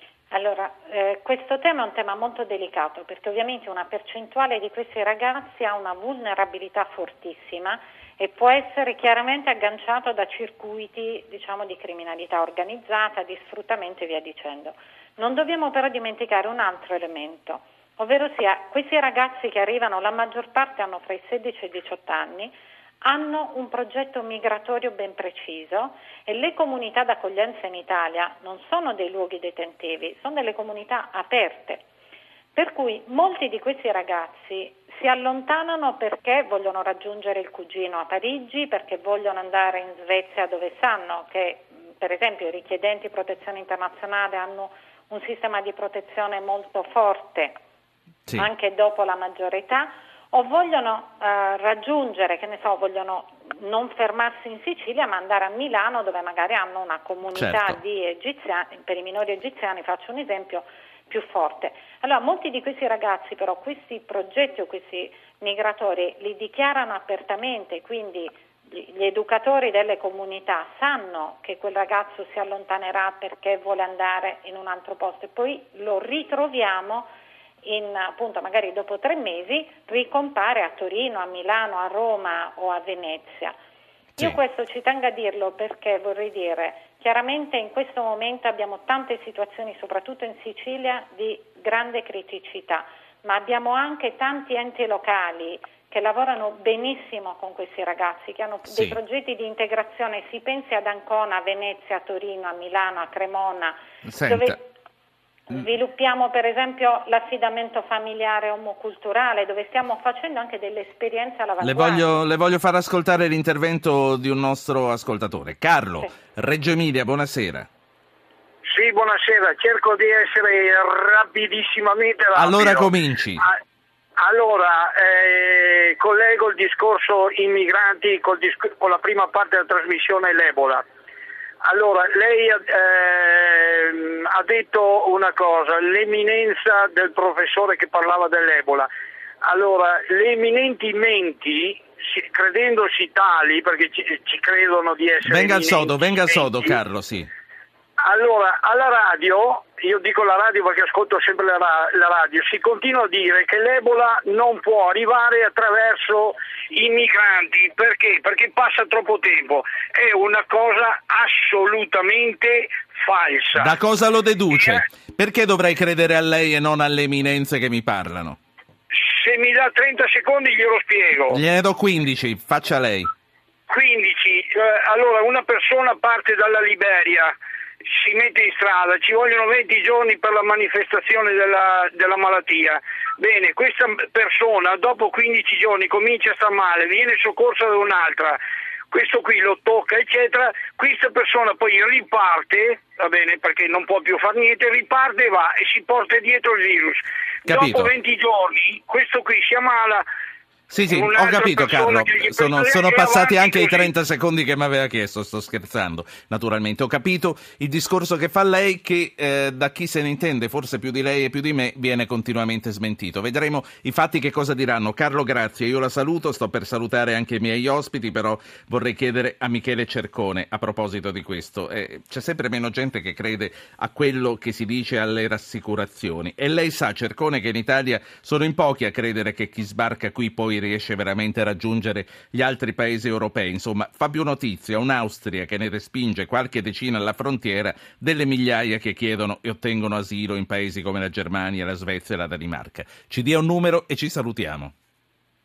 Allora, eh, questo tema è un tema molto delicato perché ovviamente una percentuale di questi ragazzi ha una vulnerabilità fortissima e può essere chiaramente agganciato da circuiti diciamo, di criminalità organizzata, di sfruttamento e via dicendo. Non dobbiamo però dimenticare un altro elemento ovvero sia questi ragazzi che arrivano, la maggior parte hanno fra i 16 e i 18 anni, hanno un progetto migratorio ben preciso e le comunità d'accoglienza in Italia non sono dei luoghi detentivi, sono delle comunità aperte. Per cui molti di questi ragazzi si allontanano perché vogliono raggiungere il cugino a Parigi, perché vogliono andare in Svezia dove sanno che per esempio i richiedenti protezione internazionale hanno un sistema di protezione molto forte sì. anche dopo la maggiore età, o vogliono eh, raggiungere, che ne so, vogliono non fermarsi in Sicilia ma andare a Milano dove magari hanno una comunità certo. di egiziani, per i minori egiziani faccio un esempio, più forte. Allora molti di questi ragazzi però questi progetti o questi migratori li dichiarano apertamente, quindi gli educatori delle comunità sanno che quel ragazzo si allontanerà perché vuole andare in un altro posto e poi lo ritroviamo in, appunto magari dopo tre mesi ricompare a Torino, a Milano, a Roma o a Venezia. Sì. Io questo ci tengo a dirlo perché vorrei dire, chiaramente in questo momento abbiamo tante situazioni, soprattutto in Sicilia, di grande criticità, ma abbiamo anche tanti enti locali che lavorano benissimo con questi ragazzi, che hanno sì. dei progetti di integrazione, si pensi ad Ancona, a Venezia, a Torino, a Milano, a Cremona, Senta. dove. Sviluppiamo per esempio l'affidamento familiare omoculturale dove stiamo facendo anche delle esperienze all'avanguardia. Le voglio, le voglio far ascoltare l'intervento di un nostro ascoltatore. Carlo, sì. Reggio Emilia, buonasera. Sì, buonasera, cerco di essere rapidissimamente rapido. Allora cominci. Allora, eh, collego il discorso immigranti con, disc- con la prima parte della trasmissione l'Ebola. Allora, lei eh, ha detto una cosa, l'eminenza del professore che parlava dell'Ebola. Allora, le eminenti menti, credendosi tali, perché ci, ci credono di essere... Venga al sodo, venga al sodo, Carlo, sì. Allora, alla radio, io dico la radio perché ascolto sempre la, la, radio, si continua a dire che l'Ebola non può arrivare attraverso i migranti, perché? Perché passa troppo tempo, è una cosa assolutamente falsa. Da cosa lo deduce? Eh, perché dovrei credere a lei e non alle eminenze che mi parlano? Se mi dà 30 secondi glielo spiego. Gliene do 15, faccia lei. 15, eh, allora una persona parte dalla Liberia si mette in strada, ci vogliono 20 giorni per la manifestazione della, della, malattia. Bene, questa persona dopo 15 giorni comincia a star male, viene soccorsa da un'altra, questo qui lo tocca, eccetera, questa persona poi riparte, va bene, perché non può più fare niente, riparte e va e si porta dietro il virus. Capito. Dopo 20 giorni questo qui si ammala, sì, sì, ho capito Carlo, sono, sono passati anche i 30 secondi che mi aveva chiesto, sto scherzando naturalmente. Ho capito il discorso che fa lei che eh, da chi se ne intende, forse più di lei e più di me, viene continuamente smentito. Vedremo i fatti che cosa diranno. Carlo, grazie, io la saluto, sto per salutare anche i miei ospiti, però vorrei chiedere a Michele Cercone a proposito di questo. Eh, c'è sempre meno gente che crede a quello che si dice alle rassicurazioni e lei sa, Cercone, che in Italia sono in pochi a credere che chi sbarca qui poi riesce veramente a raggiungere gli altri paesi europei. Insomma, fa più notizia un'Austria che ne respinge qualche decina alla frontiera delle migliaia che chiedono e ottengono asilo in paesi come la Germania, la Svezia e la Danimarca. Ci dia un numero e ci salutiamo.